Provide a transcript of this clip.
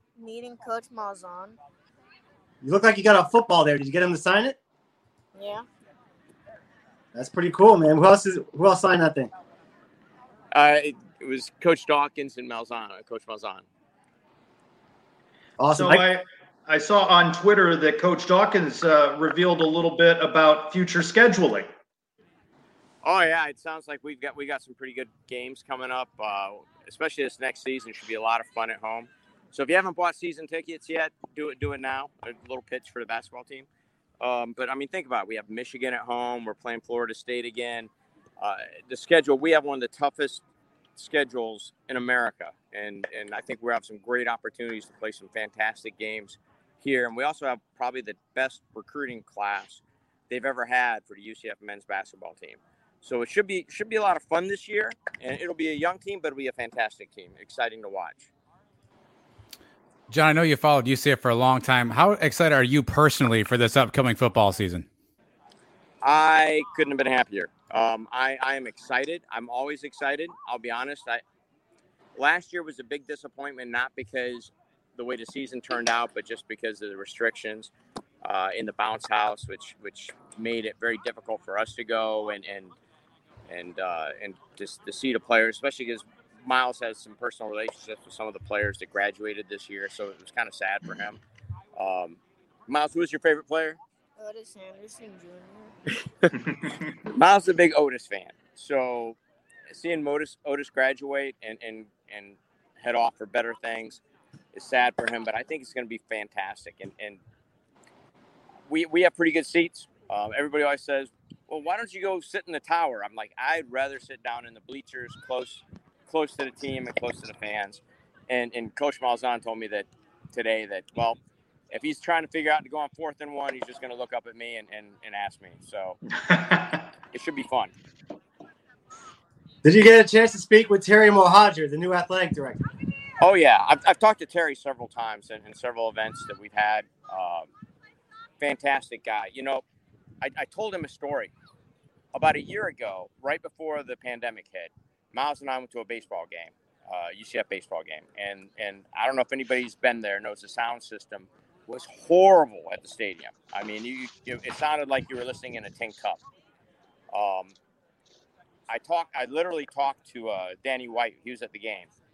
meeting Coach Malzahn. You look like you got a football there. Did you get him to sign it? Yeah. That's pretty cool, man. Who else is who else signed that thing? Uh, it, it was Coach Dawkins and Malzahn, Coach Malzahn. Awesome. So I, I saw on Twitter that Coach Dawkins uh, revealed a little bit about future scheduling. Oh yeah, it sounds like we've got we got some pretty good games coming up. Uh, especially this next season should be a lot of fun at home. So if you haven't bought season tickets yet, do it do it now. A little pitch for the basketball team. Um, but I mean, think about it. We have Michigan at home. We're playing Florida State again. Uh, the schedule we have one of the toughest schedules in America, and and I think we have some great opportunities to play some fantastic games here. And we also have probably the best recruiting class they've ever had for the UCF men's basketball team. So it should be should be a lot of fun this year, and it'll be a young team, but it'll be a fantastic team. Exciting to watch. John, I know you followed UCF for a long time. How excited are you personally for this upcoming football season? I couldn't have been happier. Um, I, I am excited. I'm always excited. I'll be honest. I last year was a big disappointment, not because the way the season turned out, but just because of the restrictions uh, in the bounce house, which which made it very difficult for us to go and and and uh, and just to see the players, especially because Miles has some personal relationships with some of the players that graduated this year, so it was kind of sad for him. Um, Miles, who was your favorite player? Otis Anderson Jr. Miles is a big Otis fan, so seeing Otis Otis graduate and and and head off for better things is sad for him. But I think it's going to be fantastic, and and we we have pretty good seats. Um, everybody always says, "Well, why don't you go sit in the tower?" I'm like, I'd rather sit down in the bleachers, close close to the team and close to the fans. And and Coach Malzahn told me that today that well, if he's trying to figure out to go on fourth and one, he's just going to look up at me and, and, and ask me. So it should be fun. Did you get a chance to speak with Terry Mohajir, the new athletic director? Oh yeah, I've, I've talked to Terry several times in, in several events that we've had. Um, fantastic guy. You know, I, I told him a story about a year ago, right before the pandemic hit. Miles and I went to a baseball game, uh, UCF baseball game, and and I don't know if anybody's been there knows the sound system was horrible at the stadium. I mean, you, you it sounded like you were listening in a tin cup. Um, I talked. I literally talked to uh, Danny White. He was at the game,